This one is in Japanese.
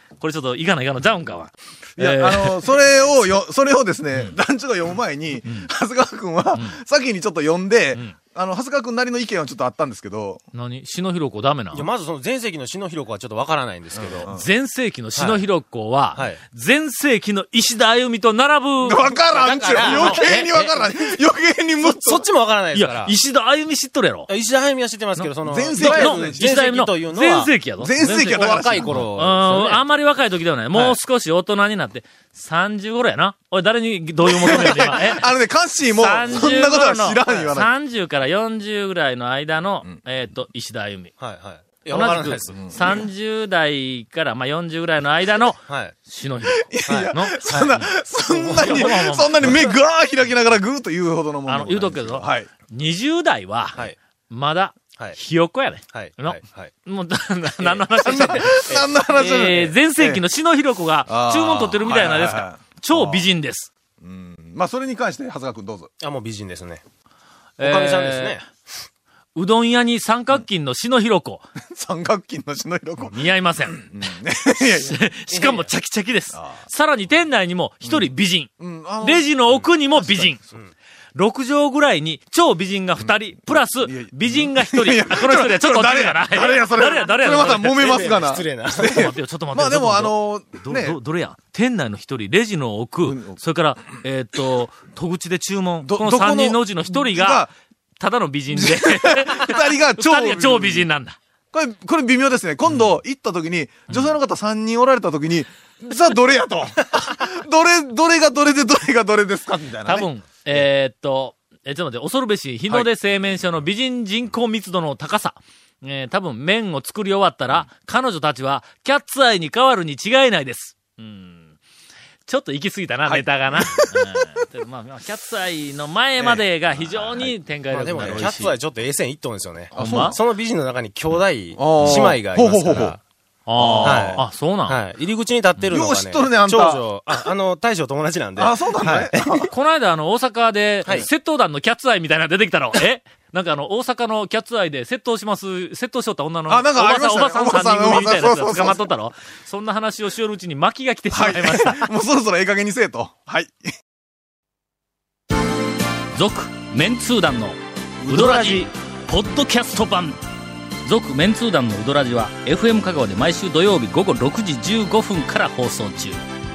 これちょっと、いかないかの、ジャウンかは。いや、えーあの、それをよ、それをですね、団長が読む前に、長谷川くんは、先にちょっと読んで、あの、長谷川くんなりの意見はちょっとあったんですけど、何篠広子ダメないや、まずその前世紀の篠広子はちょっとわからないんですけど、前世紀の篠広子ははいはい、前世紀の石田歩みと並ぶ、わからんちゅう。だから余計にわからん。余計にもっと。そっちもわからないいですかやら、。石田歩み知っとるやろ。石田早見は知ってますけど、その、前世紀前の前石田歩世み紀のという、のは、前世紀やぞ。前世紀やおだか若らい頃うですよん、ね。あんまり若い時ではない。もう少し大人になって、30頃やな。おい、誰に同意を求めるんだ今。えあのね、カッシーも、そんなことは知らん言わない。 30から40ぐらいの間の、えっ、と、石田歩み。はいはい。いや、同わからじないくです。 30代から、まあ、40ぐらいの間の、はい。篠のはいの、そんな、そんなにまあまあま、あそんなに目がー開きながらグーと言うほどのものあの、でもない言うとくけど、はい。 20代は、はいまだ、はい。ひよこやね。はい。のはい。はい。もう、なな何の話してんねん何の話なのえー前世紀の篠広子があー注文取ってるみたいなですはいはいかはい超美人です。まあ、それに関して、長谷川くんどうぞ。あ、もう美人ですね。おえーかみさんですね。うどん屋に三角筋の篠広子、三角筋の篠色 子。似合いません。しかもチャキチャキです。さらに店内にも一人美人。うん、あのレジの奥にも美人。6畳ぐらいに超美人が2人、プラスいやいや美人が1人。あこの人でちょっと落ちるかな。誰や、それ。誰や、誰や。それまたちょっ揉めますがな。失 礼な。と待ってよ、ちょっと待ってよ。まあでも、あのど、ねど、、どれや店内の一人、レジの奥、それから、えーっと、戸口で注文。どこのどこの三人のうちの一人がが、ただの美人で、二人が二超人が超美人なんだ。これ、これ微妙ですね。今度行った時に、女性の方3人おられた時に、さあどれやと。 どれ、どれがどれでどれがどれですかみたい多な、ね。分、えーっと、えちょっと待って、恐るべし、日の出製麺所の美人人口密度の高さ。えー多分、麺を作り終わったら、彼女たちは、キャッツアイに変わるに違いないです。うん。ちょっと行き過ぎたな、ネタがな。 うんまあ、まあキャッツアイの前までが非常に展開まあ力でもがあねる、キャッツはちょっと A 線一トンですよね。あそうなんその美人の中に兄弟、姉妹がいまほうほうすほかうほらう。ああ、はいあ、そうなん、はい。入り口に立ってるのが、ね。よう知っとるねあんた長女。あ、あの、大将友達なんで。あ、そうなんだね。この間、あの、大阪で、はい窃盗団のキャッツアイみたいなの出てきたの。えなんかあの、大阪のキャッツアイで窃盗します、窃盗しとった女の、あなんかありまおばさしたん、ねおばさん3人組みたいなやつおばさんそうそがうそうそう捕まっとったろそんな話をしよるうちに巻きが来てしまはいました。 い。もうそろそろええ加減にせえと。はい。続、メンツー団の、ウドラジ、ポッドキャスト版。続、メンツー団のウドラジは、FM 香川で毎週土曜日午後6時15分から放送中。